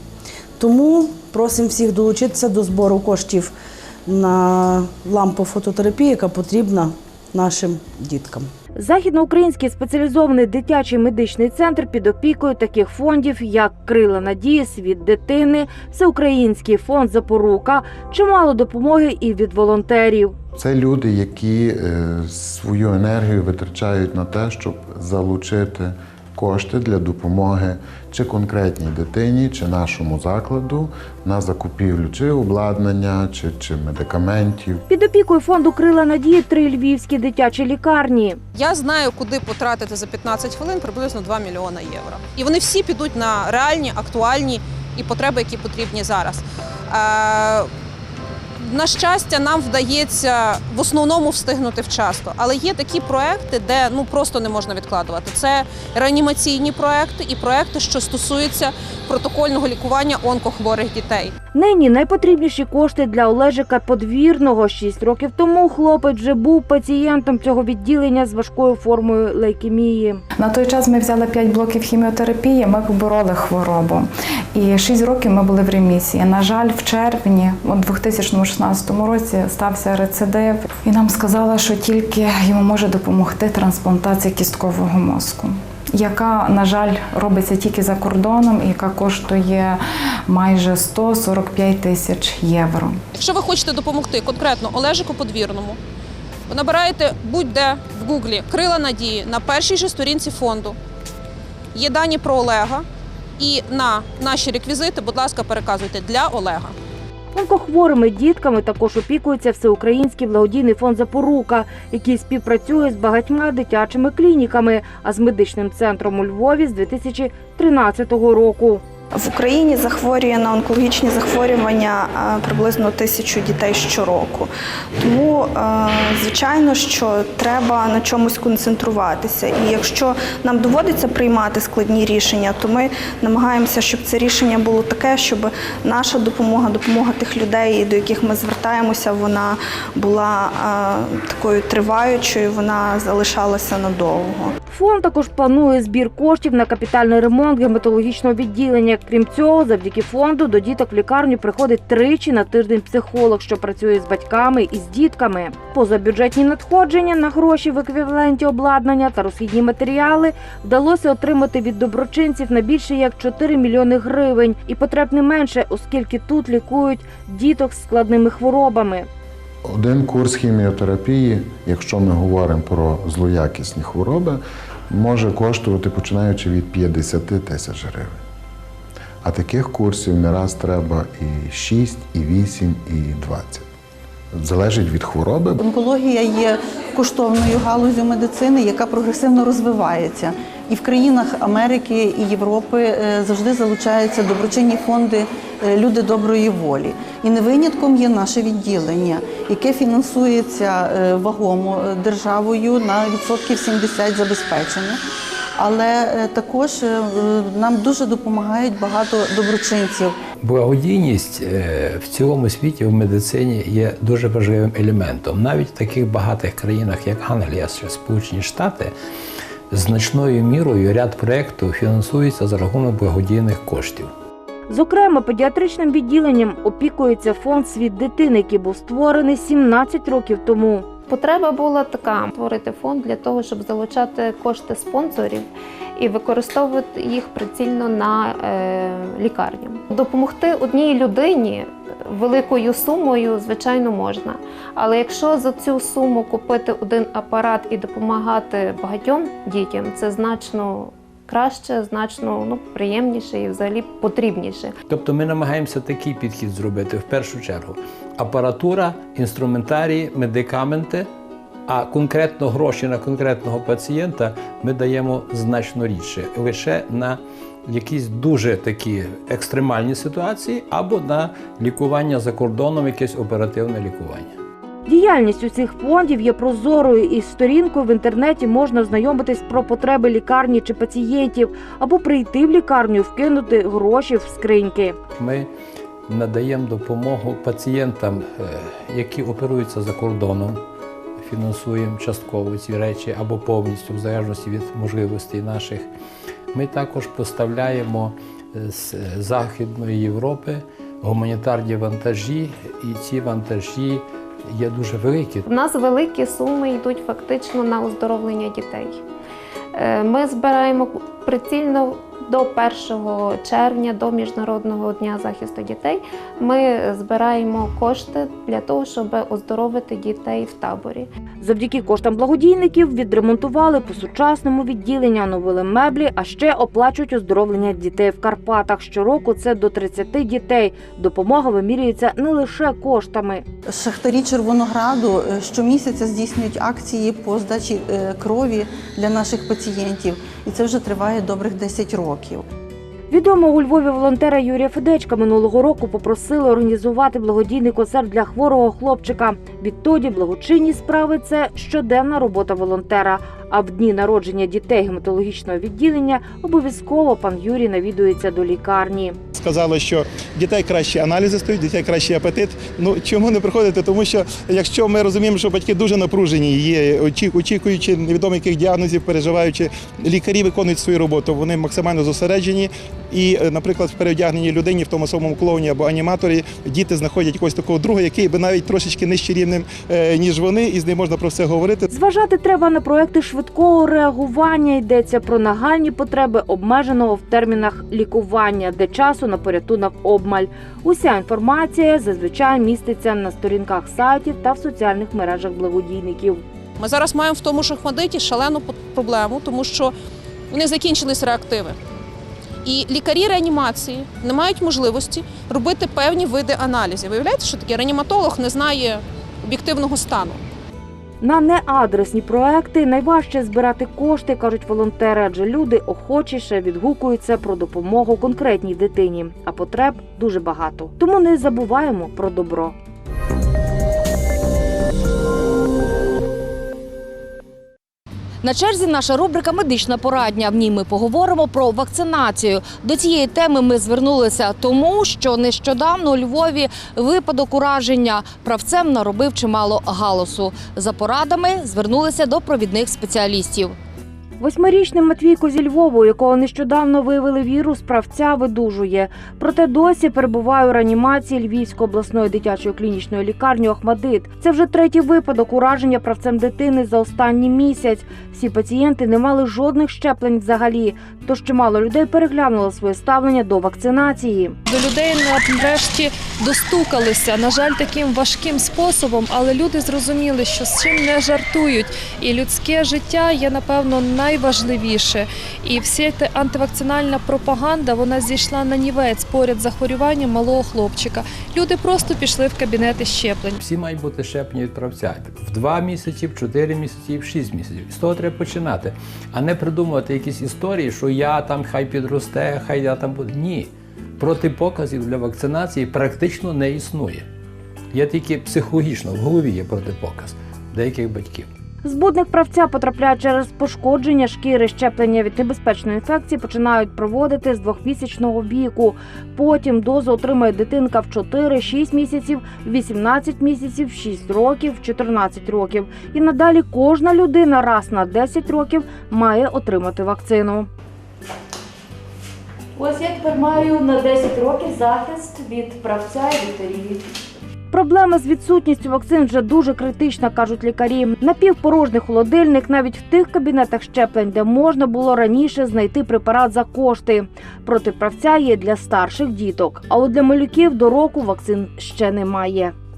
Тому просимо всіх долучитися до збору коштів на лампу фототерапії, яка потрібна нашим діткам. Західноукраїнський спеціалізований дитячий медичний центр під опікою таких фондів, як Крила Надії, Світ дитини, Всеукраїнський фонд Запорука, чимало допомоги і від волонтерів. Це люди, які е, свою енергію витрачають на те, щоб залучити кошти для допомоги чи конкретній дитині, чи нашому закладу на закупівлю чи обладнання, чи, чи медикаментів. Під опікою фонду Крила Надії три львівські дитячі лікарні. Я знаю, куди потратити за 15 хвилин приблизно 2 мільйона євро. І вони всі підуть на реальні, актуальні і потреби, які потрібні зараз. На щастя, нам вдається в основному встигнути вчасно, але є такі проекти, де ну просто не можна відкладувати. Це реанімаційні проекти і проекти, що стосуються протокольного лікування онкохворих дітей. Нині найпотрібніші кошти для Олежика Подвірного. Шість років тому хлопець вже був пацієнтом цього відділення з важкою формою лейкемії. На той час ми взяли 5 блоків хіміотерапії, ми побороли хворобу. І 6 років ми були в ремісії. На жаль, в червні от 2016 2016 році стався рецидив, і нам сказали, що тільки йому може допомогти трансплантація кісткового мозку. Яка, на жаль, робиться тільки за кордоном, і яка коштує майже 145 тисяч євро. Якщо ви хочете допомогти конкретно Олежику Подвірному, набираєте будь-де в Гуглі Крила Надії на першій же сторінці фонду. Є дані про Олега. І на наші реквізити, будь ласка, переказуйте для Олега. Онкохворими дітками також опікується Всеукраїнський благодійний фонд Запорука, який співпрацює з багатьма дитячими клініками, а з медичним центром у Львові з 2013 року. В Україні захворює на онкологічні захворювання е, приблизно тисячу дітей щороку. Тому, е, звичайно, що треба на чомусь концентруватися. І якщо нам доводиться приймати складні рішення, то ми намагаємося, щоб це рішення було таке, щоб наша допомога, допомога тих людей, до яких ми звертаємося, вона була е, такою триваючою, вона залишалася надовго. Фонд також планує збір коштів на капітальний ремонт гематологічного відділення. Крім цього, завдяки фонду до діток в лікарню приходить тричі на тиждень психолог, що працює з батьками і з дітками. Позабюджетні надходження на гроші в еквіваленті обладнання та розхідні матеріали вдалося отримати від доброчинців на більше як 4 мільйони гривень, і потреб не менше, оскільки тут лікують діток з складними хворобами. Один курс хіміотерапії, якщо ми говоримо про злоякісні хвороби, може коштувати починаючи від 50 тисяч гривень. А таких курсів не раз треба і 6, і 8, і 20. Залежить від хвороби. Онкологія є коштовною галузю медицини, яка прогресивно розвивається. І в країнах Америки і Європи е, завжди залучаються доброчинні фонди люди доброї волі. І не винятком є наше відділення, яке фінансується е, вагомо е, державою на відсотків 70 забезпечення. Але е, також е, нам дуже допомагають багато доброчинців. Благодійність е, в цілому світі в медицині є дуже важливим елементом. Навіть в таких багатих країнах, як Англія Сполучені Штати, значною мірою ряд проєктів фінансується за рахунок благодійних коштів. Зокрема, педіатричним відділенням опікується фонд світ дитини, який був створений 17 років тому. Потреба була така: створити фонд для того, щоб залучати кошти спонсорів і використовувати їх прицільно на е, лікарню. Допомогти одній людині великою сумою, звичайно, можна. Але якщо за цю суму купити один апарат і допомагати багатьом дітям, це значно краще, значно ну, приємніше і взагалі потрібніше. Тобто ми намагаємося такий підхід зробити в першу чергу: апаратура, інструментарії, медикаменти. А конкретно гроші на конкретного пацієнта ми даємо значно рідше, лише на якісь дуже такі екстремальні ситуації або на лікування за кордоном, якесь оперативне лікування. Діяльність усіх фондів є прозорою і сторінкою в інтернеті можна ознайомитись про потреби лікарні чи пацієнтів, або прийти в лікарню вкинути гроші в скриньки. Ми надаємо допомогу пацієнтам, е, які оперуються за кордоном. Фінансуємо частково ці речі або повністю, в залежності від можливостей наших. Ми також поставляємо е, з Західної Європи гуманітарні вантажі, і ці вантажі є дуже великі. У нас великі суми йдуть фактично на оздоровлення дітей. Е, Ми збираємо прицільно до 1 червня, до Міжнародного дня захисту дітей. Ми збираємо кошти для того, щоб оздоровити дітей в таборі. Завдяки коштам благодійників відремонтували по сучасному відділення, оновили меблі, а ще оплачують оздоровлення дітей в Карпатах. Щороку це до 30 дітей. Допомога вимірюється не лише коштами. Шахтарі Червонограду е, щомісяця здійснюють акції по здачі е, крові для наших пацієнтів, і це вже триває добрих 10 років. Відомого у Львові волонтера Юрія Федечка минулого року попросили організувати благодійний концерт для хворого хлопчика. Відтоді благочинні справи це щоденна робота волонтера. А в дні народження дітей гематологічного відділення обов'язково пан Юрій навідується до лікарні. Сказали, що дітей кращі аналізи стоять, в дітей кращий апетит. Ну чому не приходити? Тому що якщо ми розуміємо, що батьки дуже напружені, є очі- очікуючи невідомо яких діагнозів, переживаючи, лікарі виконують свою роботу. Вони максимально зосереджені. І, е, наприклад, в переодягненій людині в тому самому клоуні або аніматорі діти знаходять якогось такого друга, який би навіть трошечки нижче рівнем е, ніж вони, і з ним можна про все говорити. Зважати треба на проекти швидкого реагування. Йдеться про нагальні потреби обмеженого в термінах лікування, де часу на порятунок обмаль. Уся інформація зазвичай міститься на сторінках сайтів та в соціальних мережах благодійників. Ми зараз маємо в тому ж Ахмадиті шалену проблему, тому що вони закінчились реактиви. І лікарі реанімації не мають можливості робити певні види аналізів. Виявляєте, що таке реаніматолог не знає об'єктивного стану. На неадресні проекти найважче збирати кошти, кажуть волонтери, адже люди охочіше відгукуються про допомогу конкретній дитині, а потреб дуже багато. Тому не забуваємо про добро. На черзі наша рубрика Медична порадня. В ній ми поговоримо про вакцинацію. До цієї теми ми звернулися тому, що нещодавно у Львові випадок ураження правцем наробив чимало галасу. За порадами звернулися до провідних спеціалістів. Восьмирічний Матвійко зі Львову, якого нещодавно виявили вірус, правця видужує. Проте досі перебуває у реанімації Львівської обласної дитячої клінічної лікарні Охмадит. Це вже третій випадок ураження правцем дитини за останній місяць. Всі пацієнти не мали жодних щеплень взагалі. Тож чимало людей переглянуло своє ставлення до вакцинації. До людей нарешті достукалися, на жаль, таким важким способом, але люди зрозуміли, що з чим не жартують, і людське життя є напевно найважливіше. І вся ця антивакцинальна пропаганда вона зійшла на нівець поряд захворюванням малого хлопчика. Люди просто пішли в кабінети щеплень. Всі мають бути щеплені від правця в 2 місяці, в 4 місяці, в 6 місяців. З того треба починати, а не придумувати якісь історії, що я там хай підросте, хай я там буду. Ні. Протипоказів для вакцинації практично не існує. Є тільки психологічно, в голові є протипоказ деяких батьків. Збудник правця потрапляє через пошкодження шкіри. Щеплення від небезпечної інфекції починають проводити з двохмісячного віку. Потім дозу отримає дитинка в 4-6 місяців, в 18 місяців, в 6 років, в 14 років. І надалі кожна людина раз на 10 років має отримати вакцину. Ось я тепер маю на 10 років захист від правця і дифтерії. Проблема з відсутністю вакцин вже дуже критична, кажуть лікарі. Напівпорожній холодильник навіть в тих кабінетах щеплень, де можна було раніше знайти препарат за кошти. Проти правця є для старших діток. А от для малюків до року вакцин ще немає.